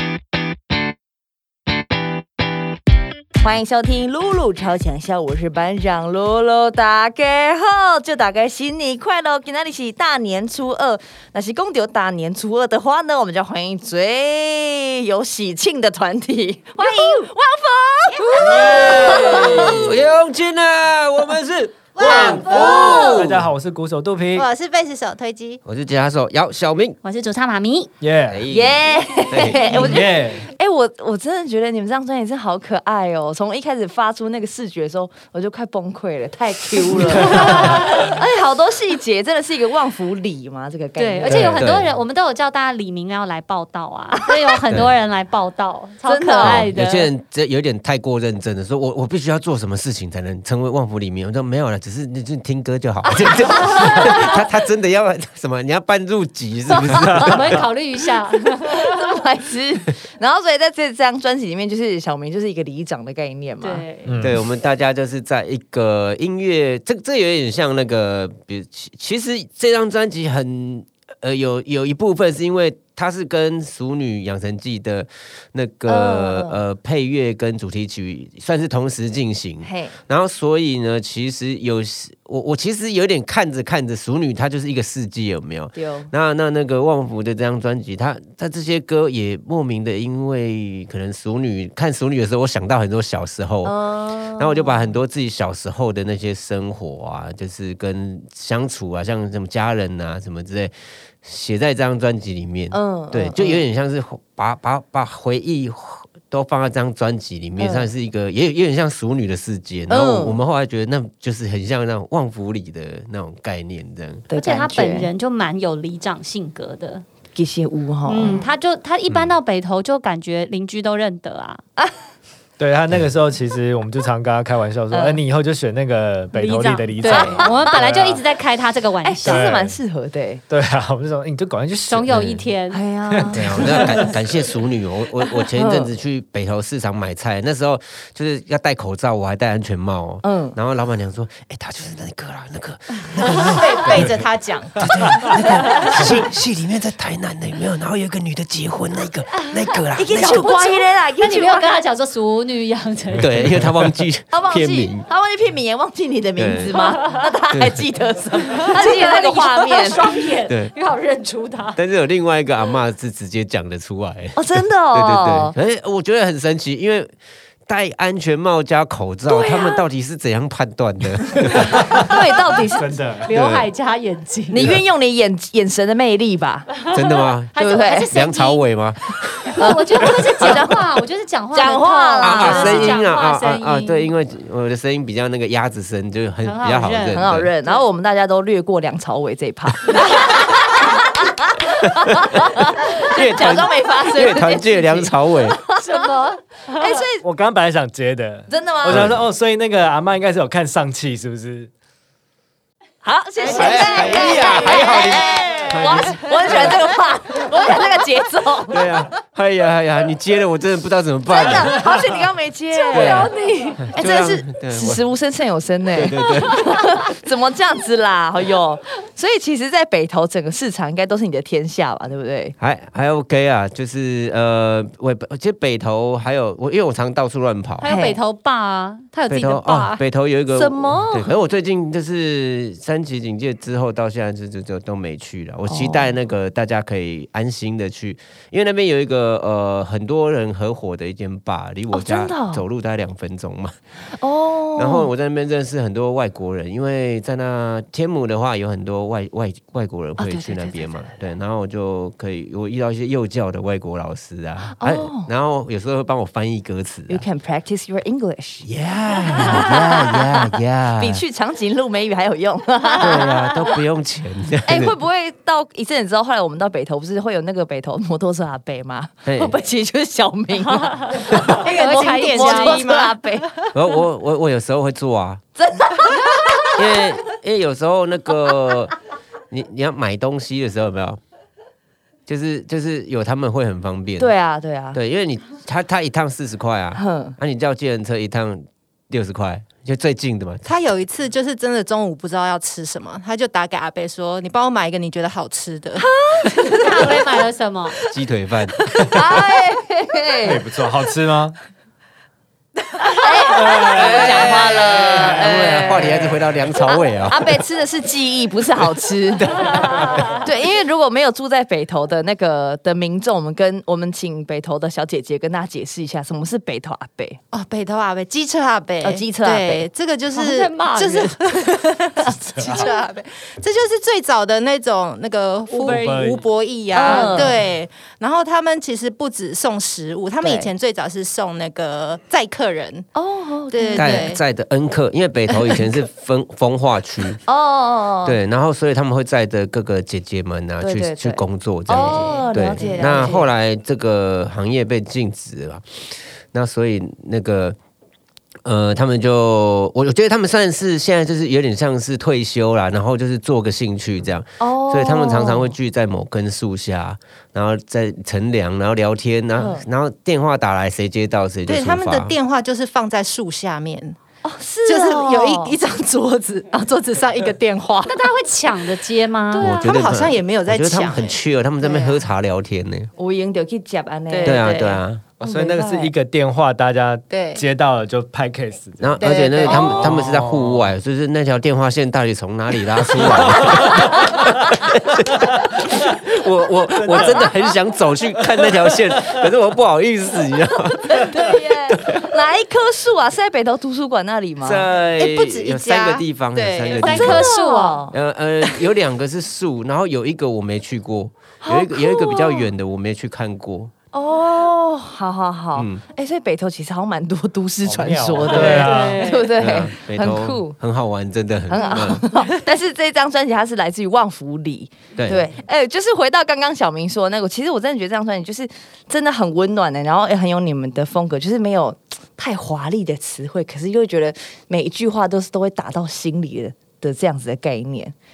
欢迎收听《露露超强笑》，我是班长露露，大家好，就大家新年快乐！今天是大年初二，那是公牛大年初二的话呢，我们就要欢迎最有喜庆的团体，欢迎汪永清啊，我们是万福。哦大家好，我是鼓手肚皮，我是贝斯手推机，我是吉他手姚小明。我是主唱妈咪。耶耶峰，耶！ 哎我觉得，耶！哎，我我真的觉得你们这张专辑真的好可爱哦！从一开始发出那个视觉的时候，我就快崩溃了，太 Q 了，而且好多细节，真的是一个旺福礼嘛，这个概对，念。而且有很多人，我们都有叫大家李明要来报道啊，所以有很多人来报道，超真的可哦爱的。有些人这有点太过认真了，说我我必须要做什么事情才能成为旺福里面。我说没有了，只是你就听歌就 好。 他他真的要什么？你要办入籍是不是？ 我们考虑一下。 这么白痴。然后所以在这张专辑里面，就是小明就是一个里长的概念嘛。对，对，我们大家就是在一个音乐，这这有点像那个，比如其其实这张专辑很呃有有一部分是因为它是跟《熟女养成记》的那个嗯嗯嗯呃配乐跟主题曲算是同时进行，嘿，然后所以呢，其实有我我其实有点看着看着《熟女》它就是一个世纪有没有？丢。那那那个旺福的这张专辑，他他这些歌也莫名的，因为可能熟女看熟女的时候，我想到很多小时候，嗯然后我就把很多自己小时候的那些生活啊，就是跟相处啊，像什么家人啊什么之类，写在这张专辑里面。嗯对，就有点像是把把把回忆都放在这张专辑里面，嗯算是一个也有有点像熟女的世界。然后嗯我我们后来觉得，那就是很像那种旺福里的那种概念这样。而且他本人就蛮有里长性格的。这些屋哈，嗯，他就他一般到北投就感觉邻居都认得啊。对他那个时候，其实我们就常跟他开玩笑说：“嗯哎，你以后就选那个北投里的里对长。， 我们本来就一直在开他这个玩哎，其笑。实蛮适合的欸。”对啊，我们就说哎你就赶快去选总。有一天，哎呀，对啊，我要感感谢熟女哦。我我我前一阵嗯子去北投市场买菜，那时候就是要戴口罩，我还戴安全帽哦。嗯嗯，然后老板娘说：“哎，他就是那个啦，那个背背着他讲， 戏 戏里面在台南的有没有？然后有一个女的结婚那个那个啦，那小瓜一嘞啦，那你没有跟跟他讲说熟女养成记？对，因为他忘记他忘片记名，他忘记片名，也忘记你的名字吗？那他还记得什么？他记记得得那个画面。 双眼，对因为我认出他。但是有另外一个阿嬷是直接讲得出来。哦，真的对哦，对对，哎，我觉得很神奇，因为。戴安全帽加口罩，他们到底是怎样判断的？ 对，到底是真的，刘海加眼睛，你运用你眼眼神的魅力吧？真的吗？还对是不对还是声音梁朝？伟吗？我觉得会不会是 讲话？我觉得是讲话的讲话啦啊套啊，路啊我觉声得是音啊讲啊话啊啊！声对，音。因为我的声音比较那个鸭子声，就很很好比较好认认，很好对。认。然后我们大家都略过梁朝伟这一趴，乐假团装没发生。乐团界梁朝伟，什么？哎，所以我刚刚本来想接的，真的吗？嗯我想说哦，所以那个阿妈应该是有看上气，是不是？好，谢谢。哎哎呀还好你哎我我很喜欢这个话，我很喜欢这个节奏。对呀，哎呀哎呀，你接了我真的不知道怎么办啊真了。的，好险你刚刚没接，救不了你！哎，真就的让是对此我时无声胜有声呢，对对， 怎么这样子啦？哎呦，所以其实，在北投整个市场应该都是你的天下吧，对不对？还还 OK 啊，就是呃，我其实北投还有我，因为我常到处乱跑，还有北投霸啊，他有自北己投的哦霸，。北投有一个什么对，可哦是我最近就是三级警戒之后到现在就就就都没去了。我期待那个大家可以安心的去，因为那边有一个呃很多人合伙的一间吧，离我哦家真的哦走路大概两分钟嘛。哦然后我在那边认识很多外国人，因为在那天母的话有很多外外外国人啊会对对去那对对边嘛，对，然后我就可以我遇到一些幼教的外国老师啊，哦哎，然后有时候会帮我翻译歌词、 You 啊。 can practice your English， Yeah, yeah, yeah, yeah！比去长颈鹿美语还有用。对啊，都不用钱。 哎、会不会到一阵子之后，后来我们到北投，不是会有那个北投摩托车阿伯吗？嘿会不会其实就是小明、 啊？那个景点摩之托一车阿吗？伯， 我我我我有时候会做啊，真的，因为因为有时候那个你你要买东西的时候有没有，就是就是有他们会很方便，对啊，对啊，对，因为你他他一趟四十块啊，哼，那、你叫计程车一趟六十块，就最 近的嘛，他有一次就是真的中午不知道要吃什么，他就打给阿贝说：“你帮我买一个你觉得好吃的。哦 那阿威买了什么？鸡腿饭，哎，也不错，好吃吗？不讲话了， 哎哎，话题还是回到梁朝伟 啊，阿贝吃的是记忆，不是好 吃。对，因为如果没有住在北投的那个的民众，我们跟我们请北投的小姐姐跟大家解释一下，什么是北投阿贝？”哦，北投阿贝，机车阿贝，哦机车阿伯哦对这个就好像是在骂就是 人机车阿贝，这就是最早的那种那个夫 Uber Eats 吴博义啊，嗯对。然后他们其实不止送食物，他们对以前最早是送那个载客人，哦，对在对对，在的恩客，因为北投以前是风 风化区，哦，对，然后所以他们会载着各个姐姐们啊对对对去去工作这样子。哦，对了解。，那了解后来这个行业被禁止了，那所以那个呃，他们就我我觉得他们算是现在就是有点像是退休啦，然后就是做个兴趣这样，哦所以他们常常会聚在某根树下，然后在乘凉，然后聊天，然后、然后电话打来谁接到谁就嗯对出他们的发电话就是放在树下面，哦，是就是哦有一一张桌子，然后桌子上一个电话。那大家会抢着接吗？啊我觉得他们好像也没有我在觉得他们抢，很 chill，他们在那边对啊喝茶聊天呢、无影就去接安呢。对对啊，对啊。 哦所以那个是一个电话，大家对接到了就拍 case，这样然后，对而且那对个他们哦他们是在户外，就是那条电话线到底从哪里拉 出来的？我我我真的很想走去看那条线，可是我不好意思，你知道吗？对耶，哪一棵树啊？是在北投图书馆那里吗？哦在哎不止一家有三个地方，有对三个有地三方。棵树哦，呃呃，有两个是树，然后有一个我没去过，有一个、有一个比较远的我没去看过。哦，好好好，哎、嗯所以北投其实好像蛮多都市传说好妙哦对的，啊对不对？啊北很投酷。很好玩，真的很好。嗯但是这张专辑它是来自于旺福里， 对对，，哎、就是回到刚刚小明说的那个，其实我真的觉得这张专辑就是真的很温暖的、欸然后也很有你们的风格，就是没有太华丽的词汇，可是又觉得每一句话都是都会打到心里的的这样子的概念。